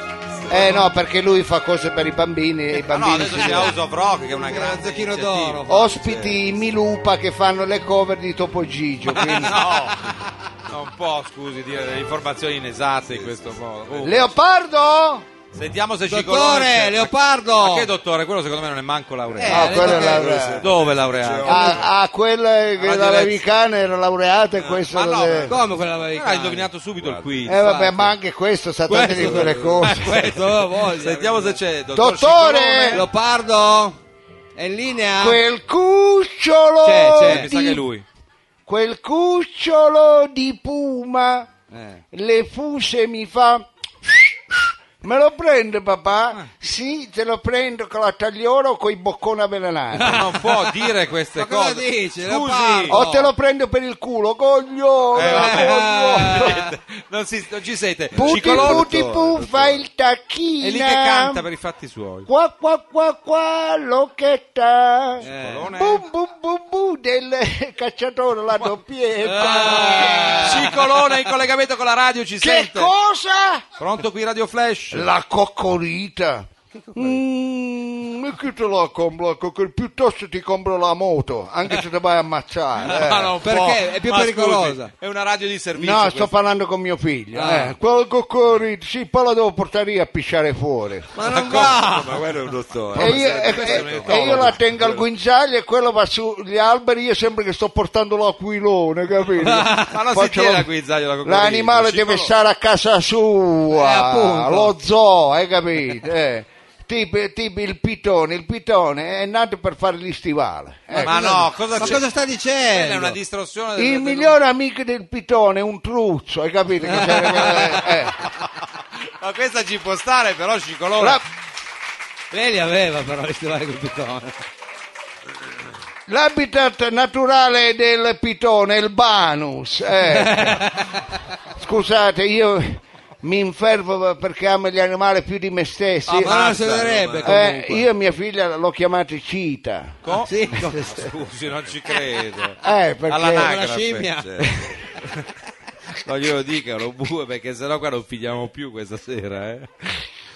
Eh no, perché lui fa cose per i bambini e i Ah, no, bambini adesso si c'è House of Rock che è una Era grande Zecchino iniziativa. d'Oro. Ospiti Milupa che fanno le cover di Topo Gigio, quindi No, non può, scusi, dire delle informazioni inesatte in questo modo. Oh, Leopardo? Sentiamo se ci Dottore, Leopardo! Ma che dottore? Quello secondo me non è manco Ah, Eh, laureato. le quello è cover- la- Dove è laureato? Ah, ah, quella che Radio era Lezzi. americana era laureata e questo ma no, non è- Come quella Però americana? hai indovinato subito il quiz. Eh vabbè, ma anche questo sa tante di quelle cose. Questo avevo voglia. Sentiamo se c'è dottor Dottore! Leopardo è in linea? Quel cucciolo C'è, c'è, Scicolone. Eh, Mi sa di- che è lui. Quel cucciolo di puma Eh. le fuse mi fa Me lo prendo Ah. papà? Sì, te lo prendo con la tagliola o con i bocconi avvelenati. Ma non può dire queste Ma cosa cose. dici, Scusi, Oh, Leopardo? O te lo prendo per il culo, coglione, Eh, vabbè. coglione. non, si, non ci siete. Puti Cicolone- puti pu, fai il tacchino. È lì che canta per i fatti suoi. Qua qua qua qua, l'occhetta. Cicolone. Bum bum bum bum del cacciatore la Eh, doppietta. Cicolone in collegamento con la radio, ci Che sente. cosa? Pronto qui Radio Flash? La coccolita. Mm, perché te la compro? Che piuttosto ti compro la moto, anche se ti vai a ammazzare. eh. Ma non può. Perché? È più pericolosa. è una radio di servizio. No, questa. sto parlando con mio figlio. Ah. eh. Quello con cui sì, poi la devo portare io a pisciare fuori. Ma non va! Ma quello è un dottore. E io, e- e- e io la tengo al guinzaglio e quello va sugli alberi. Io sembra che sto portando l'aquilone, capito? Ma non si Faccio tiene la- a guinzaglio la coccodrillo, L'animale ci deve conosco. stare a casa Eh, sua, appunto. lo zoo, hai capito? Eh. Tipo, tipo il pitone, il pitone è nato per fare gli stivali. ecco. Ma no, cosa Ma c'è? cosa sta dicendo? Quella è una distorsione Eh, del- Il del- migliore amico del pitone è un truzzo, hai capito? Che c'era- eh, eh. Ma questa ci può stare, però Cicolone. La, Lei li aveva però gli stivali col pitone. L'habitat naturale del pitone è il banus. eh. Scusate, io mi infervo perché amo gli animali più di me stessi. Ah, ma non si dovrebbe Eh, comunque. io e mia figlia l'ho chiamata Cita. Co- Sì, cosa- Scusi, non ci credo. Eh, perché- All'anagrafe, Una scimmia. No, glielo dicano, bue, perché sennò qua non finiamo più questa sera, eh.